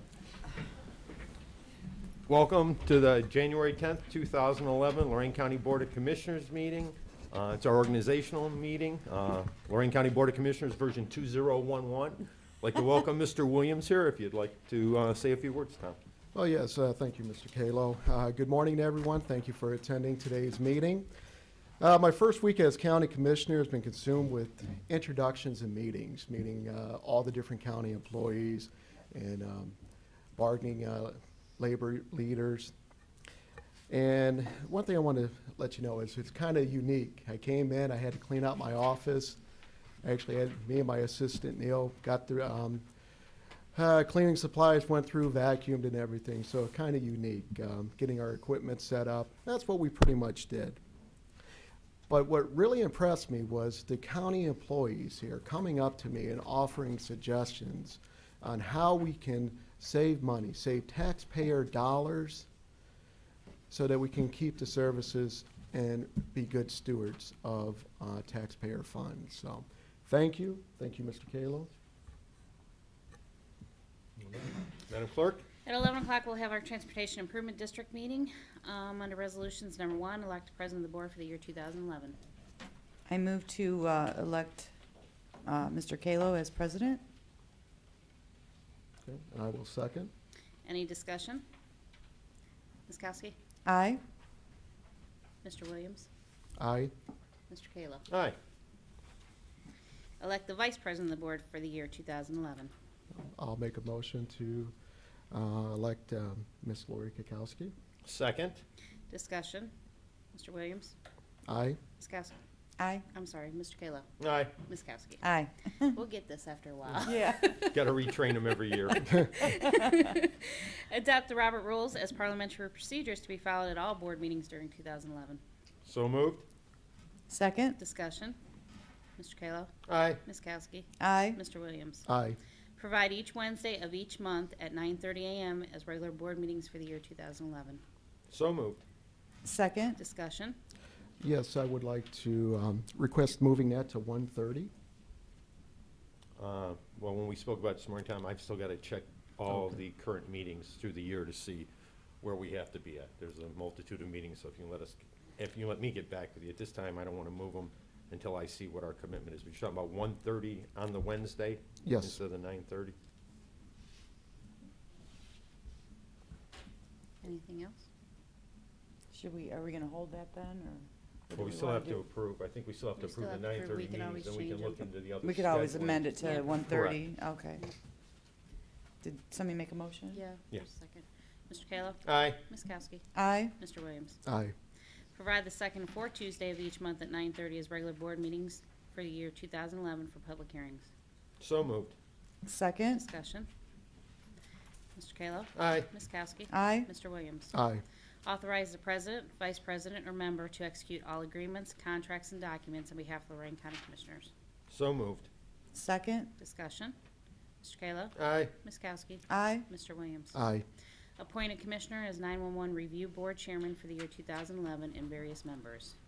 Welcome to the January 10th, 2011 Lorraine County Board of Commissioners meeting. Uh, It's our organizational meeting, uh, Lorraine County Board of Commissioners, version 2011. I'd Like to welcome Mr. Williams here, if you'd like to uh, say a few words, Tom. Well, yes, uh, thank you, Mr. Kalo. Uh, Good morning to everyone. Thank you for attending today's meeting. Uh, My first week as county commissioner has been consumed with introductions and meetings, meeting uh, all the different county employees and um, bargaining uh, labor leaders. And one thing I want to let you know is it's kind of unique. I came in, I had to clean out my office. Actually, I had- me and my assistant Neil got through, um, uh, cleaning supplies went through, vacuumed and everything, so kind of unique. Um, getting our equipment set up, that's what we pretty much did. But what really impressed me was the county employees here coming up to me and offering suggestions on how we can save money, save taxpayer dollars, so that we can keep the services and be good stewards of uh, taxpayer funds. So, thank you. Thank you, Mr. Kalo. Madam Clerk? At 11 o'clock, we'll have our Transportation Improvement District meeting. Um, Under Resolutions Number One, elect the President of the Board for the year 2011. I move to uh, elect uh, Mr. Kalo as president. Okay, and I will second. Any discussion? Ms. Kowski? Aye. Mr. Williams? Aye. Mr. Kayla? Aye. Elect the Vice President of the Board for the year 2011. I'll make a motion to uh, elect um, Ms. Lori Kukowski. Second? Discussion? Mr. Williams? Aye. Ms. Kowski? Aye. I'm sorry, Mr. Kayla? Aye. Ms. Kowski? Aye. We'll get this after a while. Yeah. Got to retrain them every year. Adopt the Robert Rules as parliamentary procedures to be followed at all board meetings during 2011. So moved? Second. Discussion? Mr. Kayla? Aye. Ms. Kowski? Aye. Mr. Williams? Aye. Provide each Wednesday of each month at 9:30 a.m. as regular board meetings for the year 2011. So moved. Second. Discussion? Yes, I would like to um, request moving that to 1:30. Uh, Well, when we spoke about it this morning, Tom, I've still got to check all of the current meetings through the year to see where we have to be at. There's a multitude of meetings, so if you let us, if you let me get back with you, at this time, I don't want to move them until I see what our commitment is. We're talking about 1:30 on the Wednesday? Yes. Instead of the 9:30? Anything else? Should we, are we going to hold that then, or? what do But we still have wanna to do? approve, I think we still have to We still approve the have to approve. We 9:30 can meetings, always then we can change 'em. look into the other. We could always scheduling. amend it to Yeah. 1:30. Okay. Did somebody make a motion? Yeah. Yeah. just a Second. Mr. Kayla? Aye, Ms. Kowski? Aye. Mr. Williams? Aye. Provide the second and fourth Tuesday of each month at 9:30 as regular board meetings for the year 2011 for public hearings. so moved. Second. Discussion? Mr. Kayla? Aye, Ms. Kowski? Aye. Mr. Williams? Aye. Authorize the president, vice president, or member to execute all agreements, contracts, and documents on behalf of Lorraine County Commissioners. so moved. Second. Discussion. Mr. Kayla. Aye, Ms. Kowski. Aye. Mr. Williams. Aye. Appointed Commissioner as 911 Review Board Chairman for the year 2011 and various members.